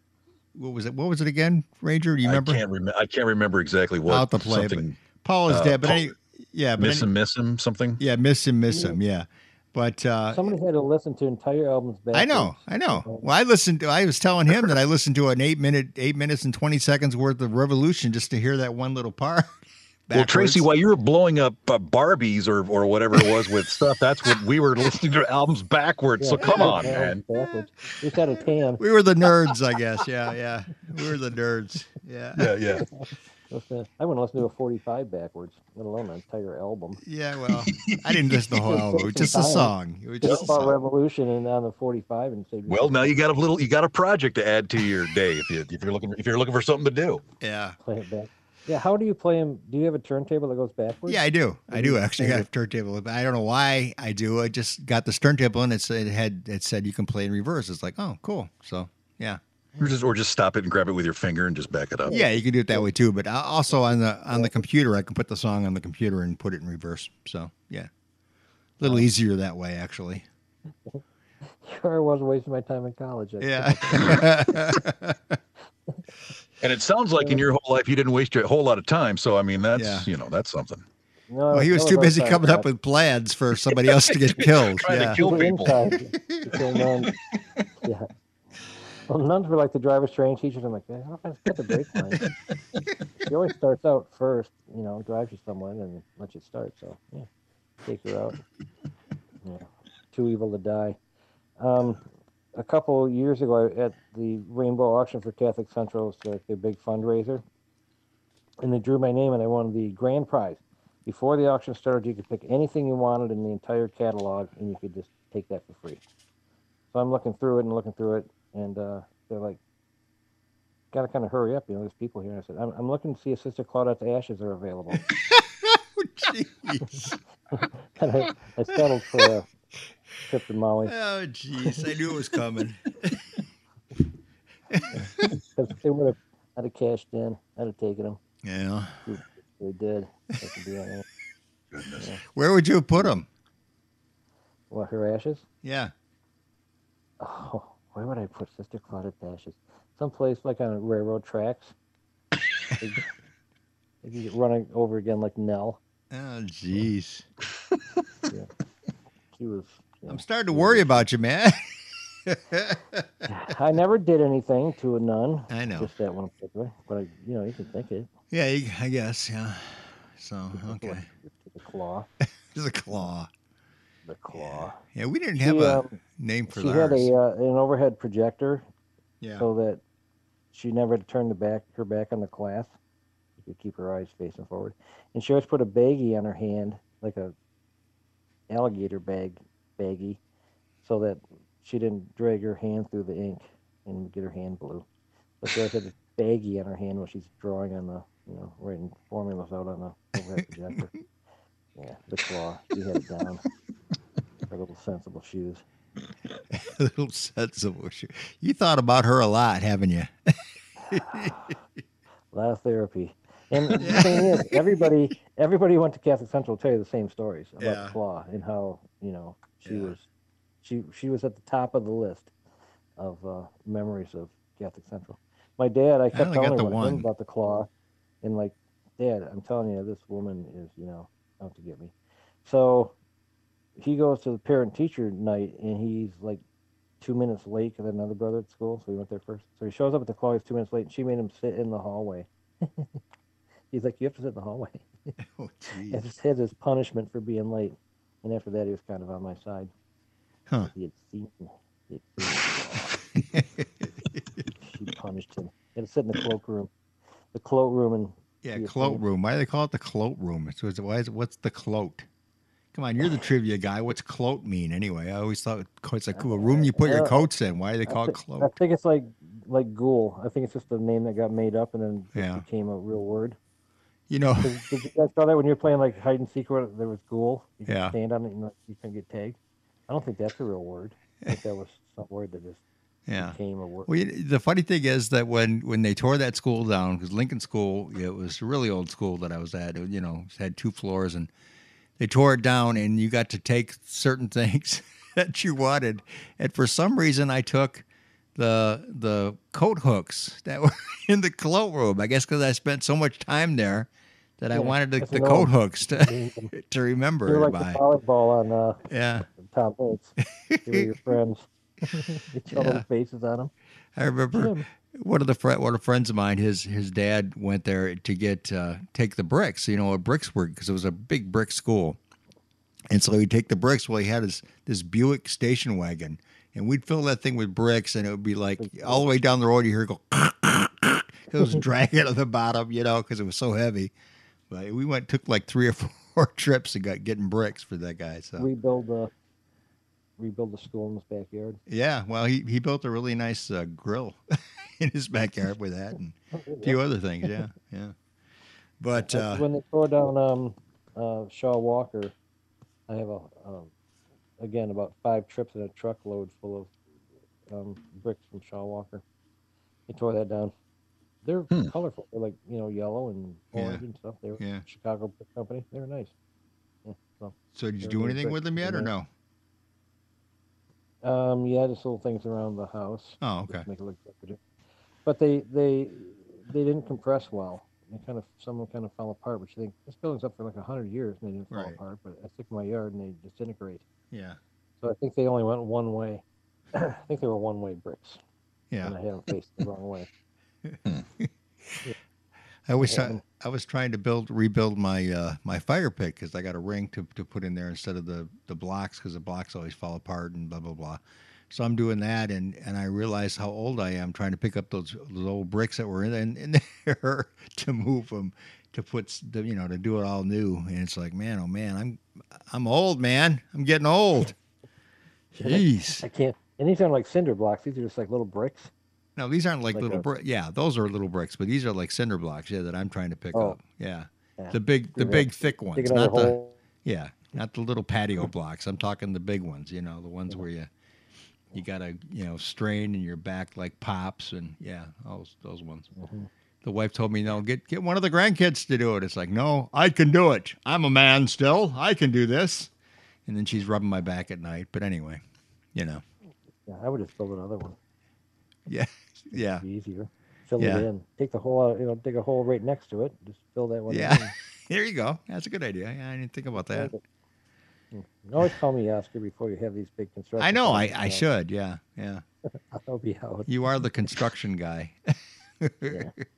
What was it? What was it again, Ranger? Do you remember? I can't remember. I can't remember exactly what. I'll have to play something. Paul is uh, dead, but Paul- any, yeah, but miss any- him, miss him, something. yeah, miss him, miss him, yeah. But uh, Somebody had to listen to entire albums back. I know, I know. Well, I listened to. I was telling him that I listened to an eight minute, eight minutes and twenty seconds worth of Revolution just to hear that one little part. Well, Tracy, while you were blowing up uh, Barbies or or whatever it was with stuff, that's what we were listening to albums backwards. So come on, man. Backwards. We just had a tan. we were the nerds, I guess. Yeah, yeah, we were the nerds. Yeah, Yeah, yeah. Listen- I wouldn't listen to a 45 backwards, let alone an entire album. yeah. Well, I didn't listen to the whole album. It was just a song. It was just Just a about song. Revolution and on the 45 and say, Well, now you got a little, you got a project to add to your day if you if you're looking if you're looking for something to do. Yeah, play it back. Yeah, how do you play them? Do you have a turntable that goes backwards? yeah, I do. I do actually have a turntable. I don't know why I do. I just got this turntable and it said it had it said you can play in reverse. It's like, oh, cool. So yeah. Or just or just stop it and grab it with your finger and just back it up. Yeah, you can do it that way too. But also on the on the computer, I can put the song on the computer and put it in reverse. So yeah, a little easier that way, actually. Sure, I wasn't wasting my time in college. I- Yeah. And it sounds like in your whole life you didn't waste a whole lot of time. So I mean that's Yeah. you know that's something. No, well, he was too busy outside coming up with plans for somebody else to get killed. Trying to kill- People people. inside. So yeah. Well, nuns were like the driver's training teachers. I'm like, man, how can I get the brake line? she always starts out first, you know, drives you somewhere and then lets you start. So, yeah, take her out. Yeah. Too evil to die. Um, a couple years ago at the Rainbow Auction for Catholic Central, it's like their big fundraiser. And they drew my name and I won the grand prize. Before the auction started, you could pick anything you wanted in the entire catalog and you could just take that for free. So I'm looking through it and looking through it, and uh, they're like, "Got to kind of hurry up, you know. There's people here." And I said, "I'm, I'm looking to see if Sister Claudette's ashes are available." Jeez. and I, I settled for a trip to Maui Oh, jeez. I knew it was coming. because they would have I'd have cashed in. I'd have taken them. Yeah. They did. They could be on there. Goodness. Where would you have put them? What her ashes? Yeah. Oh, where would I put Sister Claudette's ashes? Someplace like on railroad tracks. They- they could get running over again like Nell. Oh, jeez. yeah. She was. I'm starting to worry about you, man. I never did anything to a nun. I know. Just that one particular, but I, you know, you can think it. Yeah, you- I guess. Yeah. So okay, The claw, a claw. the claw. Yeah, we didn't She, have a um, name for she had a uh, an overhead projector yeah. so that she never had to turn the back her back on the class. She could keep her eyes facing forward, and she always put a baggie on her hand, like a alligator bag baggie, so that she didn't drag her hand through the ink and get her hand blue. But she always had to baggie on her hand while she's drawing on the, you know, writing formulas out on the overhead projector. Yeah, the claw. She had it down. Her little sensible shoes. A little sensible. shoe. You thought about her a lot, haven't you? A lot of therapy. And the thing is, everybody everybody went to Catholic Central will tell you the same stories about Yeah. the claw and how you know she Yeah. was she she was at the top of the list of uh, memories of Catholic Central. My dad, I kept got telling him one. about the claw, and like, Dad, I'm telling you, this woman is you know out to get me. So he goes to the parent teacher night, and he's like two minutes late because another brother at school, so he went there first. So he shows up at the claw, he's two minutes late, and she made him sit in the hallway. he's like, you have to sit in the hallway. Oh, his, as his punishment for being late. And after that, he was kind of on my side. Huh. He had seen, he had seen she punished him. He had to sit in the cloakroom. The cloakroom and Yeah, Yeah, cloak room. Why do they call it the cloak room? So it's, why is it, what's the cloak? Come on, you're the trivia guy. What's cloak mean anyway? I always thought it's like a room you put your coats in. Why do they call it thi- I think it's like like ghoul. I think it's just a name that got made up and then Yeah. became a real word. You know, Did you guys saw that when you were playing like hide and seek where there was ghoul? You Yeah. stand on it and like, you couldn't get tagged. I don't think that's a real word. I think that was some word that just yeah. became a word. Well, the funny thing is that when when they tore that school down, because Lincoln School, it was a really old school that I was at. It, you know, it had two floors, and they tore it down, and you got to take certain things that you wanted. And for some reason, I took the the coat hooks that were in the cloak room. I guess because I spent so much time there that I wanted the, the coat hooks to to remember You're like by. the volleyball on uh, Yeah. Tom. They were your friends. Get your Yeah. faces on them. I remember one of the fri one of friends of mine. His his dad went there to get uh, take the bricks. You know what bricks were because it was a big brick school, and so he'd take the bricks. Well, he had his this Buick station wagon, and we'd fill that thing with bricks, and it would be like all the way down the road. You hear it go. it was dragging at the bottom, you know, because it was so heavy. But we went took like three or four trips and got getting bricks for that guy. So Rebuild the rebuild the school in his backyard. yeah, well, he he built a really nice uh, grill in his backyard with that and a few other things. Yeah, yeah. But uh, when they tore down um, uh, Shaw Walker, I have a um, again about five trips in a truckload full of um, bricks from Shaw Walker. They tore that down. They're Hmm. colorful. They're like you know yellow and Yeah. orange and stuff. They were Yeah. Chicago Brick Company. They were nice. Yeah, so so did you do anything with them yet or no? Um, yeah, just little things around the house. Oh, okay. Make it look decorative. But they they they didn't compress well. They kind of some of them kind of fell apart. But you think this building's up for like hundred years and they didn't fall Right. apart. But I stick in my yard and they disintegrate. Yeah, So I think they only went one way. I think they were one way bricks, yeah. and I had them faced the wrong way. I was Yeah. try- I was trying to build rebuild my uh, my fire pit because I got a ring to, to put in there instead of the the blocks because the blocks always fall apart and blah blah blah. So I'm doing that and and I realize how old I am trying to pick up those those old bricks that were in in, in there to move them to put the, you know to do it all new and it's like man oh man I'm I'm old man I'm getting old. Jeez. I can't. And these aren't like cinder blocks. These are just like little bricks. No, these aren't like, Like little bricks. Yeah, those are little bricks, but these are like cinder blocks. Yeah, that I'm trying to pick Oh. up. Yeah. Yeah. the big, the big thick ones, not the hole. yeah, not the little patio blocks. I'm talking the big ones. You know, the ones where you you gotta you know strain and your back like pops and yeah, those those ones. Mhm. The wife told me no, get get one of the grandkids to do it. It's like no, I can do it. I'm a man still. I can do this. And then she's rubbing my back at night. But anyway, you know, Yeah, I would just build another one. yeah, yeah. Easier. Fill Yeah. it in. Take the hole out. You know, dig a hole right next to it. Just fill that one. Yeah. In. There you go. That's a good idea. Yeah, I didn't think about that. You can always call me Oscar before you have these big construction. I know. I, I should. Yeah. Yeah. I'll be out. You are the construction guy.